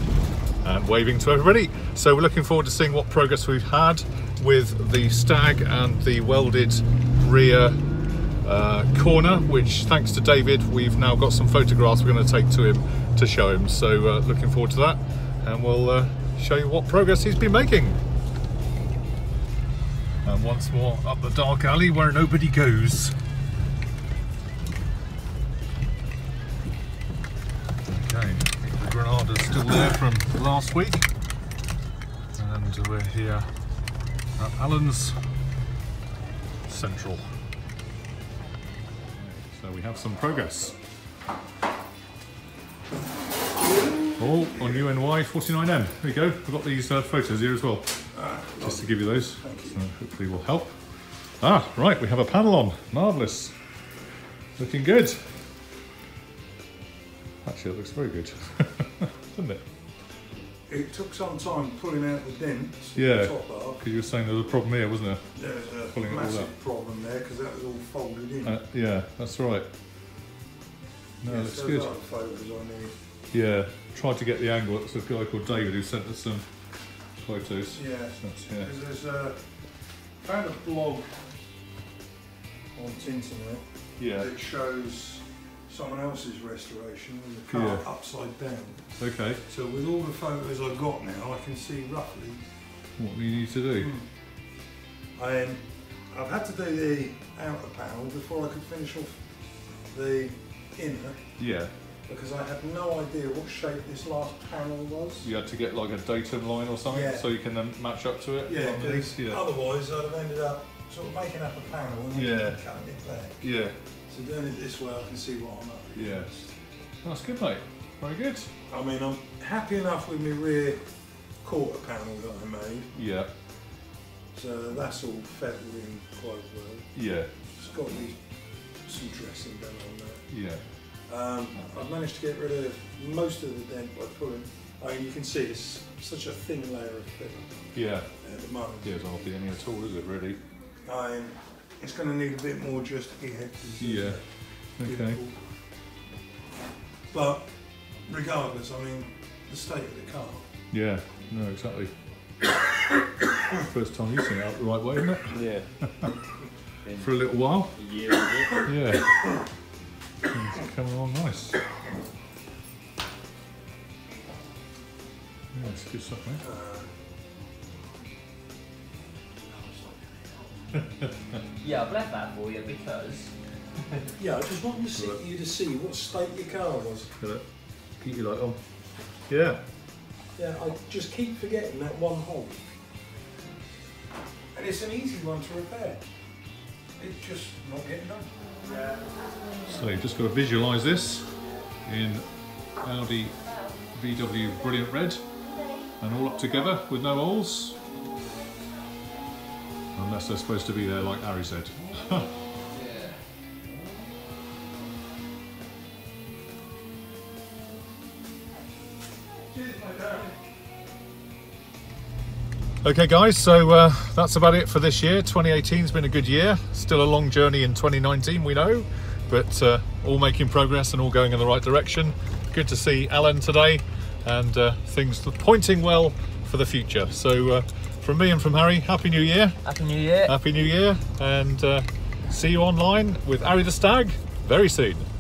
and waving to everybody. So we're looking forward to seeing what progress we've had with the Stag and the welded rear uh, corner, which thanks to David, we've now got some photographs we're going to take to him to show him. So uh, looking forward to that and we'll uh, show you what progress he's been making. And once more up the dark alley where nobody goes. Okay, the Granada's still there from last week. And we're here at Alan's Central. So we have some progress. Oh, on UNY 49M. There we go. We've got these uh, photos here as well. Just to give you those. So hopefully will help. Ah, right, we have a panel on. Marvellous. Looking good. Actually, it looks very good. Doesn't it? It took some time pulling out the dents. Yeah. The top half. Because you were saying there was a problem here, wasn't There was a Pulling massive problem there because that was all folded in. Uh, yeah, that's right. No, it looks those good. I. Yeah, tried to get the angle. It's a guy called David who sent us some photos. Yeah. That's, yeah. There's a found a blog on Tinternet Yeah. that shows someone else's restoration with the car Yeah. upside down. Okay. So with all the photos I've got now, I can see roughly. What do you need to do? Um, I've had to do the outer panel before I could finish off the inner Yeah. Because I had no idea what shape this last panel was. You had to get like a datum line or something Yeah. so you can then match up to it. Yeah, because yeah. otherwise I'd have ended up sort of making up a panel and then Yeah. cutting it back. Yeah. So doing it this way I can see what I'm up Yeah. against. That's good, mate. Very good. I mean, I'm happy enough with my rear quarter panel that I made, Yeah. so that's all feathered in quite well. Yeah. It's got me some dressing done on that. Yeah. Um, I've managed to get rid of most of the dent by pulling. I mean, you can see it's such a thin layer of filler Yeah. at the moment. Yeah, it's hardly any at all, is it really? Um, it's going to need a bit more just here. 'cause Yeah. Okay. But regardless, I mean, the state of the car. Yeah. No, exactly. First time you've seen it out the right way, isn't it? Yeah. For a little while. a year and a bit. Yeah. It's coming along nice. Yeah, it's good stuff, mate. Yeah, I've left that for you because yeah, I just want you to, see, Right. you to see what state your car was. Got it. Keep your light on. Yeah. Yeah, I just keep forgetting that one hole. And it's an easy one to repair. It's just not getting done. So you've just got to visualise this in Audi VW Brilliant Red and all up together with no holes. Unless they're supposed to be there like Harry said. Okay guys, so uh, that's about it for this year. 2018's been a good year. Still a long journey in 2019, we know, but uh, all making progress and all going in the right direction. Good to see Alan today and uh, things pointing well for the future. So uh, from me and from Harry, Happy New Year, Happy New Year. Happy New Year, and uh, see you online with Harry the Stag very soon.